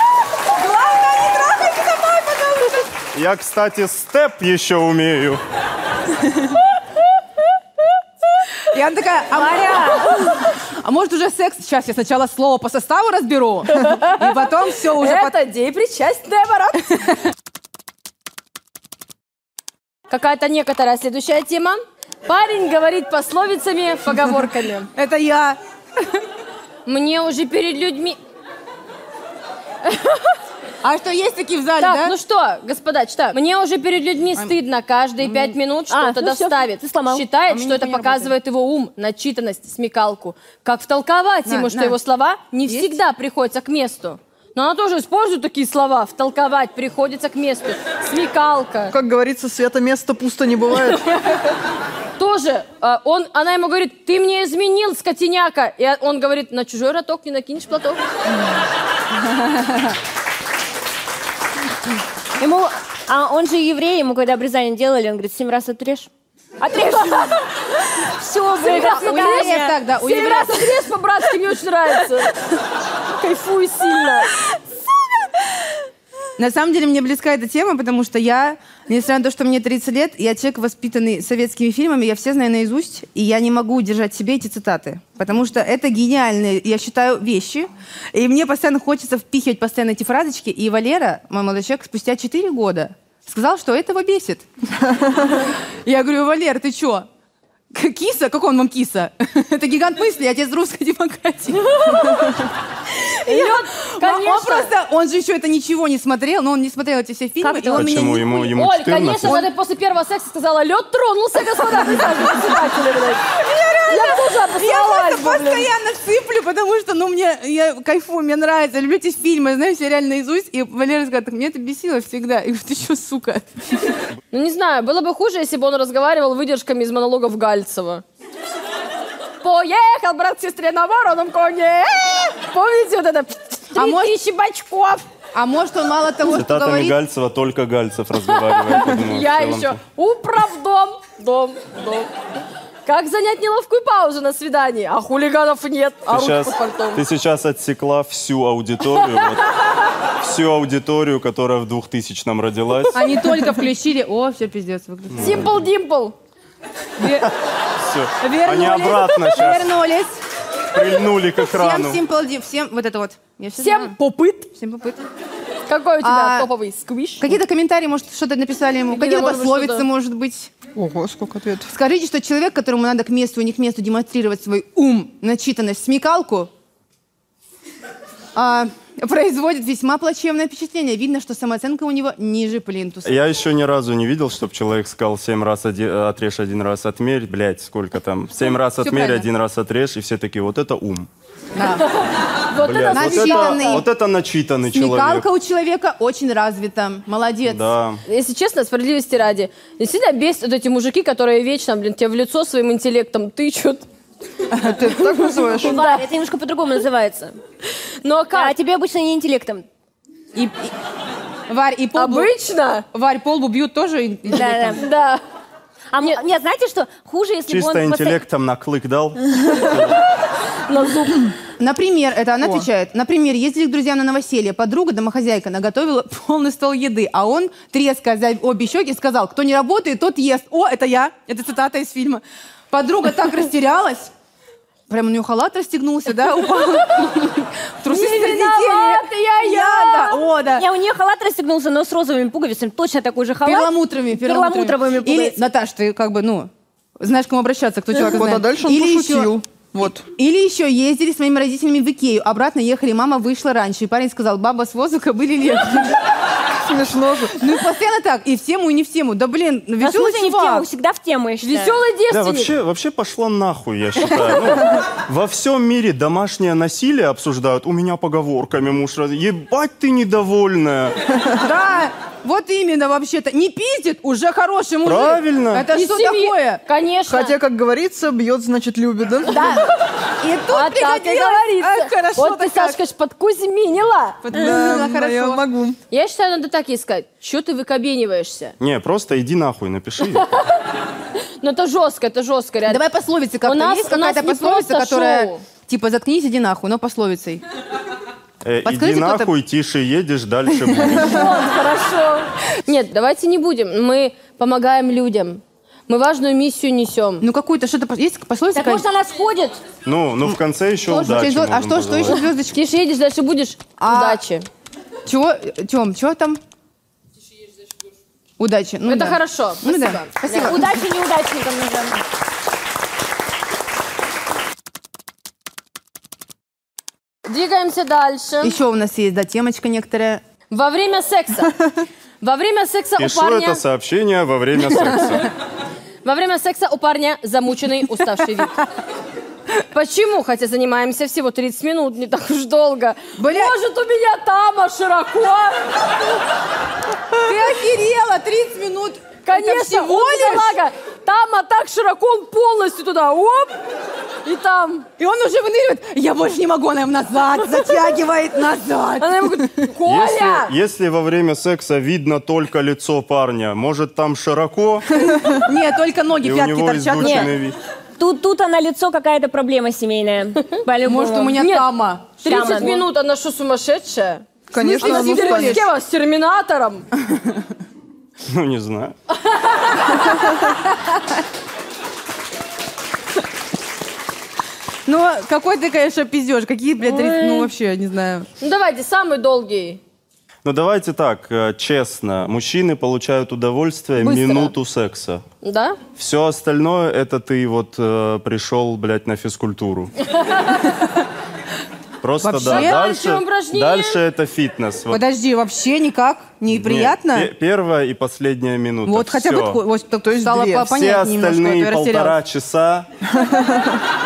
Я, кстати, степ еще умею. И она такая, а, а может уже секс? Сейчас я сначала слово по составу разберу, и потом все уже... потом- Это причастный оборот. Какая-то некоторая следующая тема. Парень говорит пословицами, поговорками. Это я. Мне уже перед людьми... А что, есть такие в зале, Так, да? ну что, господа, читаю. Мне уже перед людьми стыдно. Каждые пять минут А, что-то ну всё, доставит. ты сломал. Считает, А мне что это нихуя не показывает его ум, начитанность, смекалку. Как втолковать На, ему, что на. его слова не Есть? всегда приходятся к месту. Но она тоже использует такие слова. Втолковать приходится к месту. Смекалка. Как говорится, света места пусто не бывает. Тоже. э, он, она ему говорит, ты мне изменил, скотиняка. И он говорит, на чужой роток не накинешь платок. Ему, а он же еврей, ему когда обрезание делали, он говорит, семь раз отрежь. Отрежь! Все, блин, раз отрежь, так, да, у Семь евреев- раз отрежь по-братски, мне очень нравится. Кайфую сильно. На самом деле мне близка эта тема, потому что я, несмотря на то, что мне 30 лет, я человек, воспитанный советскими фильмами, я все знаю наизусть, и я не могу удержать себе эти цитаты. Потому что это гениальные, я считаю, вещи. И мне постоянно хочется впихивать постоянно эти фразочки. И Валера, мой молодой человек, спустя 4 года сказал, что этого бесит. Я говорю, Валер, ты чё? К- Киса? Какой он вам киса? Это гигант мысли, отец русской демократии. Лед, Он конечно. просто, он же еще это ничего не смотрел, но он не смотрел эти все фильмы, Как и он меня Почему? не- Ему, ему Оль, 14? конечно, когда ты после первого секса сказала, лед тронулся, господа председатели, блядь. Я тоже Я обосралась просто бы, блядь. постоянно сыплю, потому что, ну, мне, я кайфую, мне нравится, я люблю эти фильмы, знаю все реально наизусть, и Валера сказал, так меня это бесило всегда. И ты что, сука? Ну, не знаю, было бы хуже, если бы он разговаривал выдержками из монологов Гальцева. Поехал, брат, к сестре на вороном коне. Помните вот это? Три А может- тысячи бачков. А может, он мало того, что Цитатами говорит, Гальцева только Гальцев разговаривает. я думаю, в Я целом-то. еще управдом, дом, дом. Как занять неловкую паузу на свидании? А хулиганов нет, а Ты руки сейчас, под пальтом. ты сейчас отсекла всю аудиторию, вот, всю аудиторию, которая в 2000-м родилась. А они только включили, о, все, пиздец, выключили. Симпл Димпл. Всё. Они Вернулись. обратно сейчас Вернулись. прильнули к экрану. Всем Simple Di- всем вот это вот. Я всё Всем знаю. попыт. Всем попытки. Какой у тебя А, топовый сквиш? Какие-то комментарии, может, что-то написали ему, Или, какие-то может быть, пословицы, что-то. может быть. Ого, сколько ответов. Скажите, что человек, которому надо к месту и не к месту демонстрировать свой ум, начитанность, смекалку, а, производит весьма плачевное впечатление. Видно, что самооценка у него ниже плинтуса. Я еще ни разу не видел, чтобы человек сказал семь раз оде- отрежь, один раз отмерь, блядь, сколько там, семь раз отмерь, правильно. один раз отрежь, и все такие, вот это ум. Вот Блядь, это... вот, это, Начитанный. вот это начитанный человек. Смекалка у человека очень развита. Молодец. Да. Если честно, справедливости ради, действительно бесит вот эти мужики, которые вечно, блин, тебе в лицо своим интеллектом тычут. А Ты это так называешь? Варя, это немножко по-другому называется. Но Ну, как? А тебе обычно не интеллектом. И, и- Варь и ну, полбу... Обычно? Варь полбу бьют тоже. и- и- А Да, да. Да. А м- нет, знаете что? Хуже, если бы он... Чисто постоя- интеллектом на клык дал. На зуб. Например, это она отвечает. Например, ездили к друзьям на новоселье. Подруга, домохозяйка, наготовила полный стол еды, а он треска за обе щеки сказал, кто не работает, тот ест. О, это я. Это цитата из фильма. Подруга так растерялась. Прям у нее халат расстегнулся, да, упал. Трусы Не слетели. виновата я, я. да, о, да. Не, у нее халат расстегнулся, но с розовыми пуговицами. Точно такой же халат. Перламутровыми, перламутровыми. Перламутровыми Или, пуговицами. Наташ, ты как бы, ну, знаешь, к кому обращаться, кто человек Вот, а знает. дальше он Или еще- пошутил. Вот. Или еще ездили с моими родителями в Икею. Обратно ехали, мама вышла раньше. И парень сказал, баба с воздуха были легче. Смешно же. Ну и постоянно так. И в тему, и не в тему. Да блин, ну, Да, в веселый смысле, А не в тему, чувак. всегда в тему, я считаю. Веселый Да, девственник. вообще, вообще пошло нахуй, я считаю. Ну, во всем мире домашнее насилие обсуждают. У меня поговорками муж раз... Ебать ты недовольная. Да, вот именно вообще-то. Не пиздит, уже хороший мужик. Правильно. Это Из что семьи. такое? Конечно. Хотя, как говорится, бьет, значит, любит, да? И тут а так и пригодилось. говорится. А, хорошо вот ты, Сашка, ж подкузьминила. Да, Подмигнула, ну, я хорошо. могу. Я считаю, надо так ей сказать. Че ты выкобениваешься? Не, просто иди нахуй, напиши. Но это жестко, это жестко, реально. Давай пословицы У как-то. нас- Есть у нас какая-то не пословица, просто которая... шоу. Типа, заткнись, иди нахуй, но пословицей. Э, иди Подскажите, кто-то- нахуй, тише едешь, дальше будешь. Хорошо. Нет, давайте не будем. Мы помогаем людям. Мы важную миссию несем. Ну какую-то, что-то... Есть пословица Так может, какая-то? она сходит? Ну, ну в конце еще Тоже удачи. через звезд- А можно что, что пожелать. еще звездочки? Тише едешь, дальше будешь. А- Удачи. Чего, Тем, чего там? Удачи. Ну Это да. хорошо. Ну да. Спасибо. Спасибо. Удачи неудачникам нужно. Двигаемся дальше. Еще у нас есть, да, темочка некоторая. Во время секса. Во время секса у Пишу парня... это сообщение во время секса. Во время секса у парня замученный, уставший вид. Почему? Хотя занимаемся всего 30 минут, не так уж долго. Бля- Может, у меня там а широко? Ты охерела, 30 минут. Конечно, всего он лишь? салага. Там, а так широко, он полностью туда, оп, и там. И он уже выныривает. Я больше не могу, она им назад затягивает назад. Она ему говорит, Коля! Если, если во время секса видно только лицо парня, может там широко, Нет, только ноги, и у пятки него торчат. Нет. излученный вид. Тут, тут она лицо какая-то проблема семейная. По-любому. Может, у меня Нет. тама. 30 Прямо. минут, она что, сумасшедшая? Конечно, Она оно с, тер- с станет. кем? С терминатором? Ну, не знаю. Ну, какой ты, конечно, пиздешь. Какие, блядь, 30, ну вообще, не знаю. Ну давайте, самый долгий. Ну давайте так, э, честно, мужчины получают удовольствие Быстро. минуту секса. Да? Все остальное это ты вот э, пришел, блядь, на физкультуру. Просто Вообще? да. Дальше Дальше, упражнение. дальше это фитнес. Вот. Подожди, вообще никак? Неприятно? Нет, пе- первая и последняя минута. вот хотя бы... Всё. такой- вот так То есть стало две. по- Все Все понятнее немножко, а то я остальные полтора растерялась. часа.